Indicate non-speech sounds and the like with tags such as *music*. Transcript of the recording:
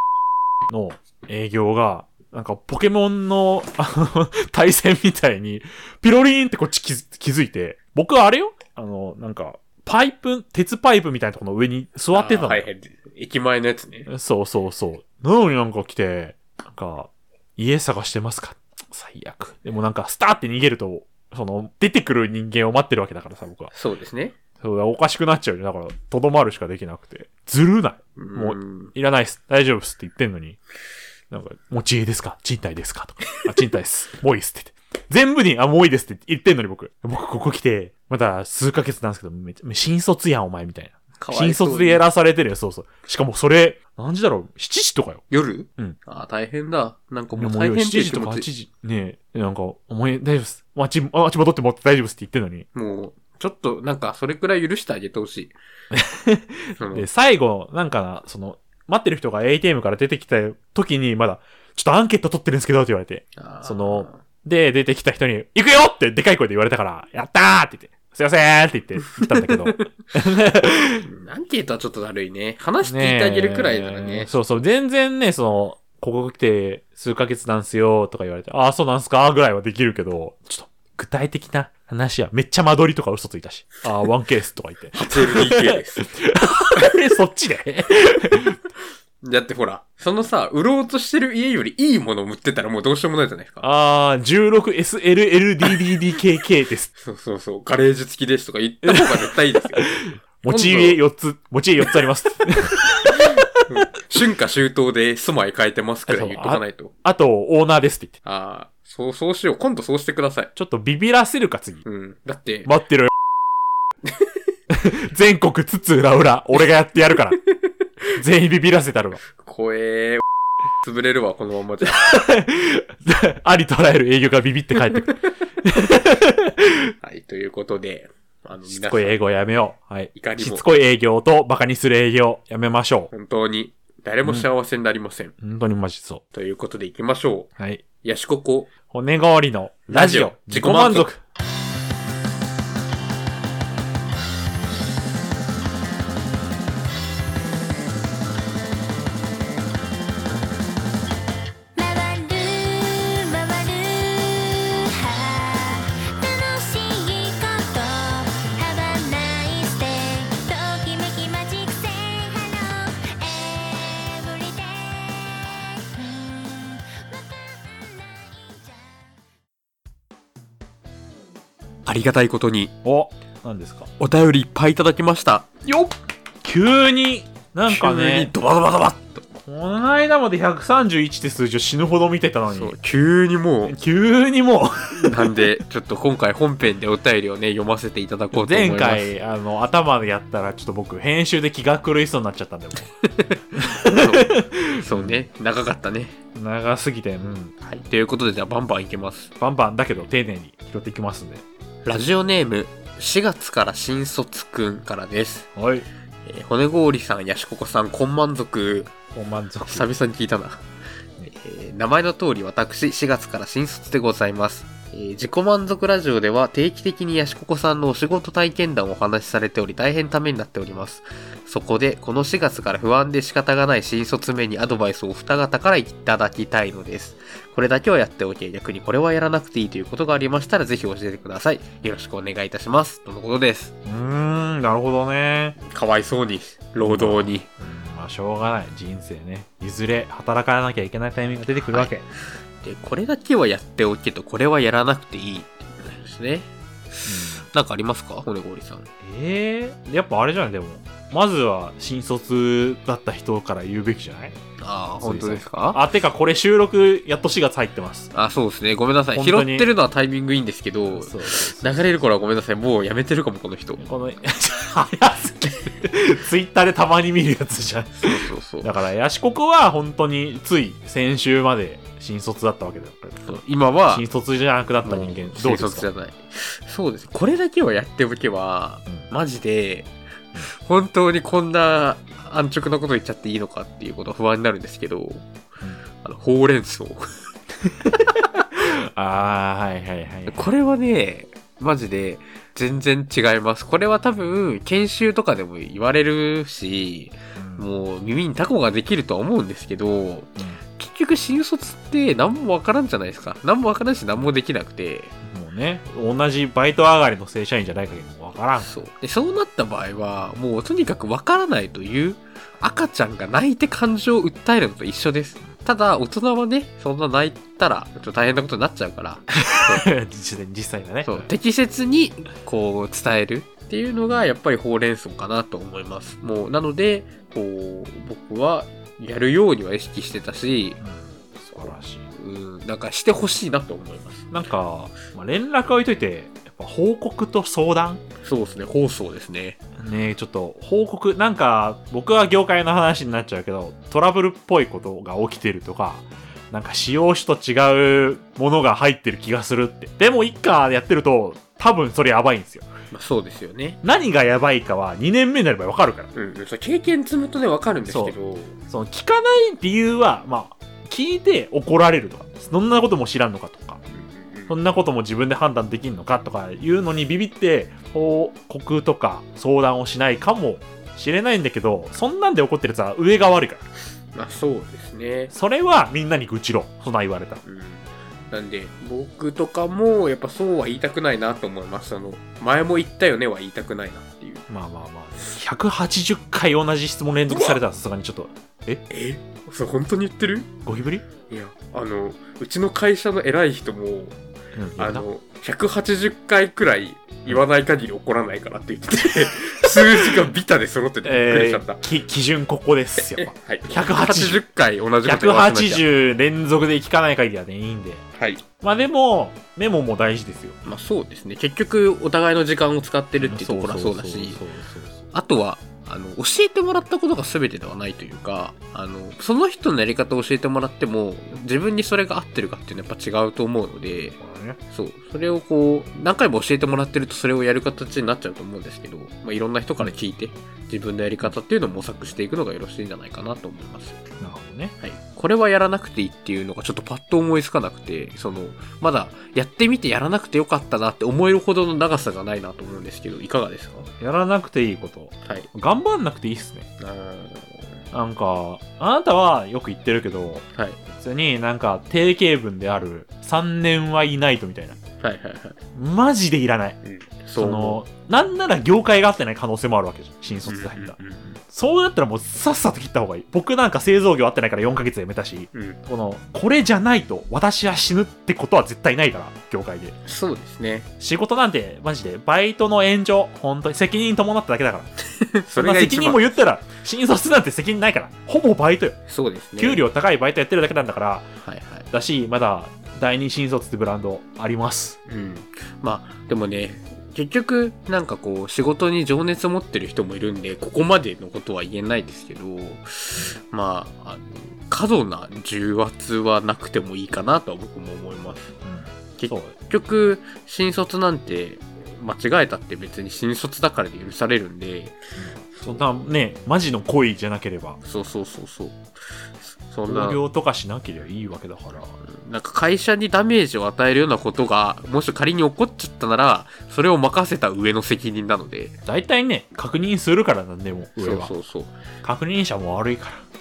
の、営業が、なんかポケモンの、あの、 *laughs* 対戦みたいに、ピロリーンってこっち気づ気づいて、僕はあれよあの、なんか、パイプ、鉄パイプみたいなところの上に座ってたの。あーはいはい。駅前のやつね。そうそうそう。なのになんか来て、なんか、家探してますか最悪。でもなんか、スターって逃げると、その、出てくる人間を待ってるわけだからさ、僕は。そうですね。そうだ、おかしくなっちゃうよ。だから、とどまるしかできなくて。ずるない。もうん、いらないっす。大丈夫っすって言ってんのに。なんか、持ち家ですか賃貸ですかとか。あ、賃貸っす。 *laughs* もういいっすって言って。全部に、あ、もういいですって言ってんのに僕。僕ここ来て、まだ数ヶ月なんですけど、めっちゃ、新卒やんお前みたいな。かわいそうに新卒でやらされてるよ、そうそう。しかもそれ、何時だろう ?7 時とかよ。夜うん。ああ、大変だ。なんかいもやうもう大よ変7っていう時とか8気持ち時。ねえ、なんか、お前大丈夫っす。街、あ街戻って戻って大丈夫っすって言ってんのに。もう、ちょっと、なんか、それくらい許してあげてほしい。そ *laughs* ので、最後、なんかな、その、待ってる人が ATM から出てきた時に、まだ、ちょっとアンケート取ってるんですけど、って言われて。あーそので、出てきた人に、行くよってでかい声で言われたから、やったーって言って、すいませんって言って、行ったんだ *laughs* けど。うんアンケートはちょっとだるいね。話聞いてあげるくらいならね。そうそう、全然ね、その、ここ来て数ヶ月なんすよとか言われて、ああ、そうなんすかぐらいはできるけど、ちょっと、具体的な話は、めっちゃ間取りとか嘘ついたし、ああ、ワンケースとか言って。 2K です。え *laughs* そっちでだってほら、そのさ、売ろうとしてる家よりいいものを売ってたらもうどうしようもないじゃないですか。ああ、16SLLDDDKK です。そうそうそう、ガレージ付きですとか言った方が絶対いいです *laughs* よ。持ち家4つ、持ち家4つあります。春夏秋冬で住まい変えてますくらい言っとかないと。あと、オーナーですって言って。ああ、そう、そうしよう。今度そうしてください。ちょっとビビらせるか、次。うん。だって、待ってろよ。 *laughs* 全国津々浦々、俺がやってやるから。全員ビビらせたるわ。 *laughs* 怖えー、潰れるわ、このまま *laughs* じゃ。ありとあらゆる営業がビビって帰ってくる。はい、ということで、あの、し皆つさこいん、営業やめよう。はい怒。りしもつこい営業とバカにする営業やめましょ本当に、誰も幸せになりません。う。本当にマジそということで行きましょう。う。はい。ヤシココ。骨代わりのラジオ、自自己己満満足足。 「まわるまわる」「楽しいこと」「ハワないステイ」「ときめきマジックセイハロー」「エブリデイ」「わかんないじゃん」ありがたいことに、お、何ですかお便りいっぱいいただきました。よっ急に、なんか急ねに、ドバドバドバッと。この間まで131って数字を死ぬほど見てたのそにう、、急にも急にもう、う、なんで、ちょっと今回本編でお便りをね、読ませていただこうと思い前ます。回、あの、頭でやったら、ちょっと僕、編集で気が狂いそうになっちゃったんで、もそう。 *laughs* そうね、長かったね。う長すぎて、うん。はい、ということで、じゃあバンバンいけます。バンバンだけど、丁寧に拾っていきますんで。ラジオネーム、4月から新卒くんからです。はい。えー骨氷さん、やしここさん、こん満足。ご満足。久々に聞いたな。えー名前の通り私、4月から新卒でございます。えー自己満足ラジオでは定期的にヤシココさんのお仕事体験談をお話しされており大変ためになっております。そこで、この4月から不安で仕方がない新卒目にアドバイスをお二方からいただきたいのです。これだけはやっておけ、逆にこれはやらなくていいということがありましたらぜひ教えてください。よろしくお願いいたします。とのことです。うーん、なるほどね。かわいそうに、労働に。うん、まあ、しょうがない。人生ね。いずれ、働かなきゃいけないタイミングが出てくるわけ。で、これだけはやっておけと、これはやらなくていいっていうことですね。なんかありますか骨氷さん。うん、えー、やっぱあれじゃないでも、まずは、新卒だった人から言うべきじゃないああ、そう本です当ですかあ、てか、これ収録、やっと4月入ってます。あそうですね。ごめんなさい。本当に拾ってるのはタイミングいいんですけど、そう流れる頃はごめんなさい。もうやめてるかも、この人。この、 *laughs* 早すぎる。ツイッターでたまに見るやつじゃん。そうそうそうだから、ヤシココは本当につい先週まで新卒だったわけだから。そう。今は、新卒じゃなくなった人間、どう新です卒じかゃない。そうです。これだけはやっておけば、うんマジで、本当にこんな安直なこと言っちゃっていいのかっていうことは不安になるんですけど、あの、ほうれん草。あー、はいはいはい。これはね、マジで全然違います。これは多分、研修とかでも言われるし、うんもう耳にタコができるとは思うんですけど、うん結局新卒って何もわからんじゃないですか。何もわからんし何もできなくて。もうね、同じバイト上がりの正社員じゃない限りもうわからん。そう。で、そうなった場合は、もうとにかくわからないという赤ちゃんが泣いて感情を訴えるのと一緒です。ただ、大人はね、そんな泣いたら、ちょっと大変なことになっちゃうから、 *laughs* 実際実際だね。そう、 *laughs* 適切に、こう、伝えるっていうのが、やっぱりほうれん草かなと思います。もう、なので、こう、僕は、やるようには意識してたし、うん素晴らしい。うん、なんかしてほしいなと思います。なんか、まあ、連絡は置いといて、やっぱ報告と相談そうですね、放送ですね。ねちょっと報告、なんか僕は業界の話になっちゃうけど、トラブルっぽいことが起きてるとか、なんか使用種と違うものが入ってる気がするって。でも一家やってると、多分それやばいんですよ。まあ、そうですよね。何がやばいかは2年目になればわかるから。うん、うんそう経験積むとね、わかるんですけど、その聞かない理由は、まあ、聞いて怒られるとか、そんなことも知らんのかとか、そんなことも自分で判断できんのかとかいうのにビビって、報告とか相談をしないかもしれないんだけど、そんなんで怒ってるやつは上が悪いから。まあそうですね。それはみんなに愚痴ろ。そんなん言われたら。うん。なんで、僕とかも、やっぱそうは言いたくないなと思います。あの、前も言ったよねは言いたくないなっていう。まあまあまあ。180回同じ質問連続されたらさすがにちょっと、えそれ本当に言ってるゴキブリいや、あの、うちの会社の偉い人も、うんあ言うなの、180回くらい言わない限り怒らないからって言って *laughs* て、数字がビタで揃っててびっくりしえちゃったー、。き基準ここです *laughs* よ。はい、 180 180回同じこと言わせなきゃ180連続で聞かない限りはね、いいんで。はい。まあでも、メモも大事ですよ。まあそうですね。結局、お互いの時間を使ってるっていうところはそうだそうし、そうそうそうあとは、あの、教えてもらったことが全てではないというか、あの、その人のやり方を教えてもらっても、自分にそれが合ってるかっていうのはやっぱ違うと思うので、そうだねそう、それをこう、何回も教えてもらってるとそれをやる形になっちゃうと思うんですけど、まあいろんな人から聞いて、自分のやり方っていうのを模索していくのがよろしいんじゃないかなと思います。なるほどね。はい、これはやらなくていいっていうのがちょっとパッと思いつかなくてそのまだやってみてやらなくてよかったなって思えるほどの長さがないなと思うんですけどいかがですかやらなくていいこと。はい頑張んなくていいっすね。なんか、あなたはよく言ってるけど、はい普通になんか定型文である3年はいないとみたいな。はいはいはい、マジでいらない。うん、その、なんなら業界が合ってない可能性もあるわけじゃん。新卒で入った。うんうんそうなったらもうさっさと切った方がいい。僕なんか製造業合ってないから4ヶ月で辞めたし、うんうんこの、これじゃないと私は死ぬってことは絶対ないから、業界で。そうですね仕事なんてマジでバイトの炎上、本当に責任伴っただけだから。 *laughs* そまれあが責一任も番言ったら、新卒なんて責任ないから。ほぼバイトよ。そうですね給料高いバイトやってるだけなんだから、はいはいだし、まだ第二新卒ってブランドあります。うん、まあでもね結局なんかこう仕事に情熱を持ってる人もいるんでここまでのことは言えないですけどまああの過度な重圧はなくてもいいかなとは僕も思いますうん、結そう。結局新卒なんて間違えたって別に新卒だからで許されるんでそんなね、マジの恋じゃなければ、そうそうそうそうそんな同業とかしなければいいわけだから。なんか会社にダメージを与えるようなことがもし仮に起こっちゃったならそれを任せた上の責任なので大体ね、確認するからなんでも、上は。そうそうそう確認者も悪いか